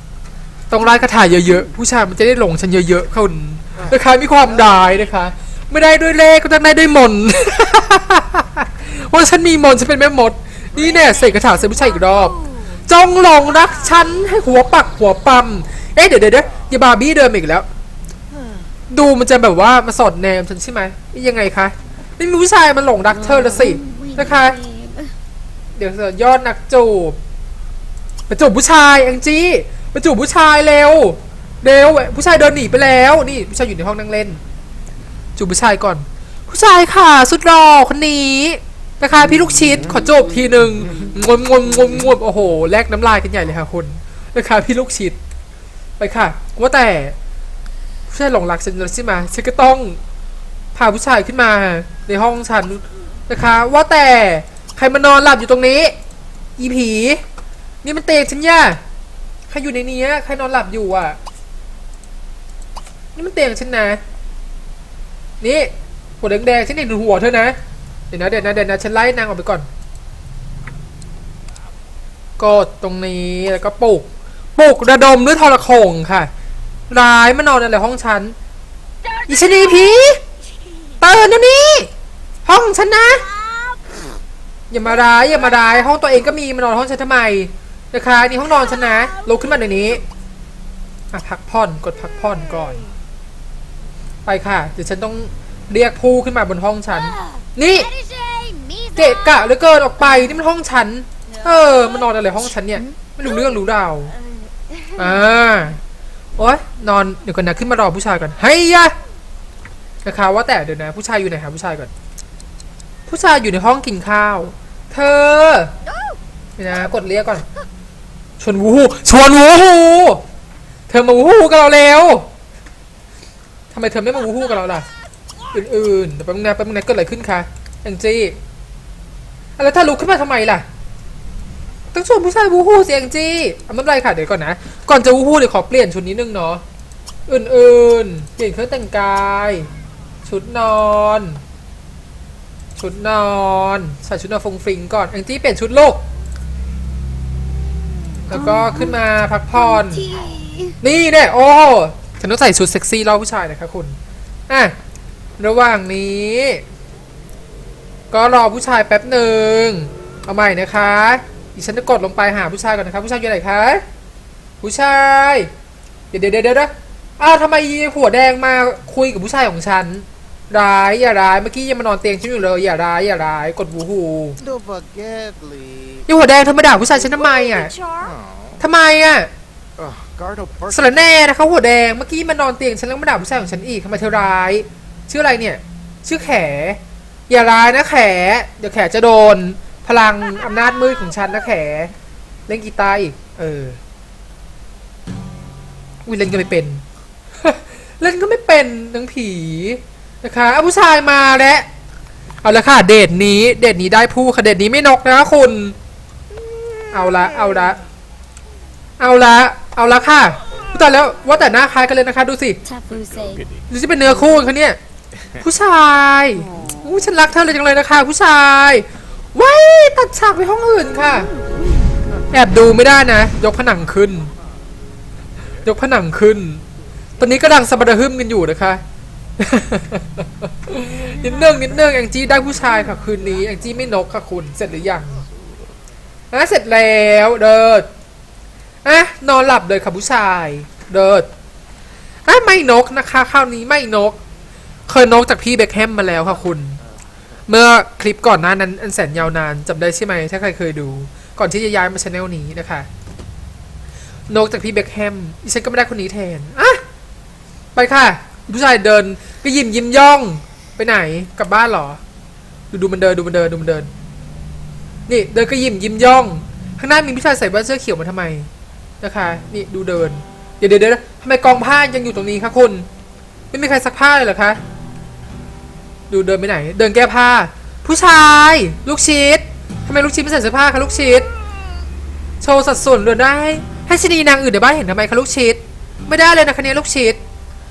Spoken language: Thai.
ต้องไล่คาถาเยอะๆ ผู้ชายมันจะได้หลงฉันเยอะๆคุณนะคะมีความดายนะคะ ไม่ได้ด้วยเลขก็ต้องได้ด้วยมนต์เพราฉันมีมนฉันเป็นแม่มด นี่แน่เสกคาถาใส่ผู้ชายอีกรอบ จงหลงรักฉันให้หัวปักหัวปั๊มเอ๊ะเดี๋ยวเดี๋ยวเดี๋ยวอย่าบาร์บี้เดิมอีกแล้ว ดูมันจะแบบว่ามาสอดแนมฉันใช่ไหมนี่ยังไงคะนี่มีผู้ชายมันหลงรักเธอละสินะคะ เดี๋ยวเสือยอดนักจูบไปจูบผู้ชายแองจี้ไปจูบผู้ชายเร็วเร็วผู้ชายเดินหนีไปแล้ว นี่ผู้ชายอยู่ในห้องนั่งเล่น จูบผู้ชายก่อน ผู้ชายค่ะสุดหล่อคนนี้นะคะพี่ลูกชิดขอจูบทีหนึ่งงวมงวมงวมงวมโอ้โหแลกน้ำลายกันใหญ่เลยค่ะคุณนะคะพี่ลูกชิดไปค่ะว่าแต่ ผู้ชายหลงรักฉันแล้วใช่ไหมฉันก็ต้องพาผู้ชายขึ้นมาในห้องฉันนะคะ ว่าแต่ใครมานอนหลับอยู่ตรงนี้ อีผี นี่มันเตียงฉันย่าใครอยู่ในนี้ใครนอนหลับอยู่อะ นี่มันเตียงฉันนะ นี่หัวแดงๆฉันเห็นหัวเธอนะ เดี๋ยวนะเดี๋ยวนะเดี๋ยวนะฉันไล่นางออกไปก่อนกดตรงนี้แล้วก็ปลุกปลุกระดมด้วยทรโขงค่ะ ร้ายมานอนอะไรห้องฉันอีชนีผีเตื่นเดี๋ยวนี้ ห้องฉันนะ อย่ามาร้ายอย่ามาร้าย ห้องตัวเองก็มีมานอนห้องฉันทำไมนะคะนี่ห้องนอนฉันนะลุกขึ้นมาเดี๋ยวนี้อะพักผ่อนกดพักผ่อนก่อน ไปค่ะ เดี๋ยวฉันต้องเรียกผู้ขึ้นมาบนห้องฉัน นี่เกะกะเหลือเกินออกไปนี่มันห้องฉัน เออ มันนอนอะไรห้องฉันเนี่ย ไม่รู้เรื่องรู้ราวอ่า โอ๊ยนอนเดี๋ยวก่อนนะขึ้นมารอผู้ชายก่อนเฮ้ยยะนะคะว่าแต่เดี๋ยวนะ ผู้ชายอยู่ไหนหาผู้ชายก่อน ผู้ชายอยู่ในห้องกินข้าว เธอเดี๋ยวนะกดเรียกก่อน ชวนวูฮูชวนวูฮูเธอมาวูฮูกับเราเร็วทำไมเธอไม่มาวูฮูกับเราล่ะ อื่นๆเดี๋ยวแป๊บนึงนะแป๊บนึงนะเกิดอะไรขึ้นคะแองจี้อะแล้วเธอลุกขึ้นมาทำไมล่ะ ต้องชวนผู้ชายวูฮูสิแองจี้เอาไม่เป็นไรค่ะเดี๋ยวก่อนนะ ก่อนจะวูฮูเดี๋ยวขอเปลี่ยนชุดนิดนึงเนาะ อื่นๆ เปลี่ยนเครื่องแต่งกาย ชุดนอน ชุดนอนใส่ชุดนอนฟงฟริงก่อนแองจี้เปลี่ยนชุดลูก แล้วก็ขึ้นมาพักผ่อน นี่เนี่ยโอ้โหฉันต้องใส่ชุดเซ็กซี่ล่อผู้ชายนะคะคุณ อะ ระหว่างนี้ ก็รอผู้ชายแป๊บหนึ่ง เอาใหม่นะคะ ดิฉันจะกดลงไปหาผู้ชายก่อนนะคะผู้ชายอยู่ไหนคะ ผู้ชาย เดี๋ยวเดี๋ยวเดี๋ยวเดี๋ยวอ้าวทำไมหัวแดงมาคุยกับผู้ชายของฉัน ร้ายอย่าร้าย เมื่อกี้ยังมานอนเตียงฉันอยู่เลย อย่าร้ายอย่าร้าย กดบูฮู Don't forget, Lee. ยี่หัวแดงเธอมาด่าผู้ชายฉันทำไมอะ Char? Oh. ทำไมอะ Ugh, Gardo ส Park. ารแน่นะคะหัวแดง เมื่อกี้มันนอนเตียงฉันแล้วมาด่าผู้ชายของฉันอีกทำไมเธอร้าย ชื่ออะไรเนี่ย ชื่อแข อย่าร้ายนะแข เดี๋ยวแขจะโดน พลังอำนาจมืดของฉันนะแข เล่นกีตาร์อีก เออ อุ้ยเล่นก็ไม่เป็น เล่นก็ไม่เป็นนังผีนะคะผู้ชายมาแล้วเอาละค่ะ เดทนี้ เดทนี้ได้ผู้ค่ะเดทนี้ไม่นกนะคะคุณ เอาละ เอาละ เอาละ เอาละค่ะอุ๊ยตายแล้วว่าแต่หน้าคล้ายกันเลยนะคะ ดูสิ ดูสิเป็นเนื้อคู่กันเขาเนี่ย ผู้ชายอู้ฉันรักเธอเลยจังเลยนะคะ ผู้ชายว้าย ตัดฉากไปห้องอื่นค่ะ แอบดูไม่ได้นะ ยกผนังขึ้น ยกผนังขึ้น ตอนนี้กำลังสะบัดหึมกันอยู่นะคะนิดเนึงนิดเนึงแองจี้ได้ผู้ชายค่ะคืนนี้แองจี้ไม่นกค่ะคุณเสร็จหรือยังอะเสร็จแล้วเดิดอะนอนหลับเลยค่ะผู้ชายเดิดอะไม่นกนะคะคราวนี้ไม่นก เคยนกจากพี่เบคแฮมมาแล้วค่ะคุณ เมื่อคลิปก่อนหน้านั้นอันแสนยาวนานจำได้ใช่ไหม ถ้าใครเคยดู ก่อนที่จะย้ายมาช anel นี้นะคะนกจากพี่เบคแฮมดิฉันก็ไม่ได้คนนี้แทนอะไปค่ะ ผู้ชายเดินก็ยิ้มยิ้มย่อง ไปไหนกลับบ้านเหรอ ดูดูมันเดินดูมันเดินดูมันเดิน นี่เดินก็ยิ้มยิ้มย่อง ข้างหน้ามีผู้ชายใส่เสื้อเขียวมาทำไมนะคะนี่ดูเดิน เดี๋ยวเดี๋ยวทำไมกองผ้ายังอยู่ตรงนี้คะคุณ ไม่มีใครซักผ้าเลยเหรอคะ ดูเดินไปไหน เดินแก้ผ้า ผู้ชาย ลูกชิดทำไมลูกชิดไม่ใส่เสื้อผ้าคะลูกชิดโชว์สัดส่วนเดินได้ ให้ชนีนางอื่นในบ้านเห็นทำไมคะลูกชิดไม่ได้เลยนะคะเนี่ยลูกชิด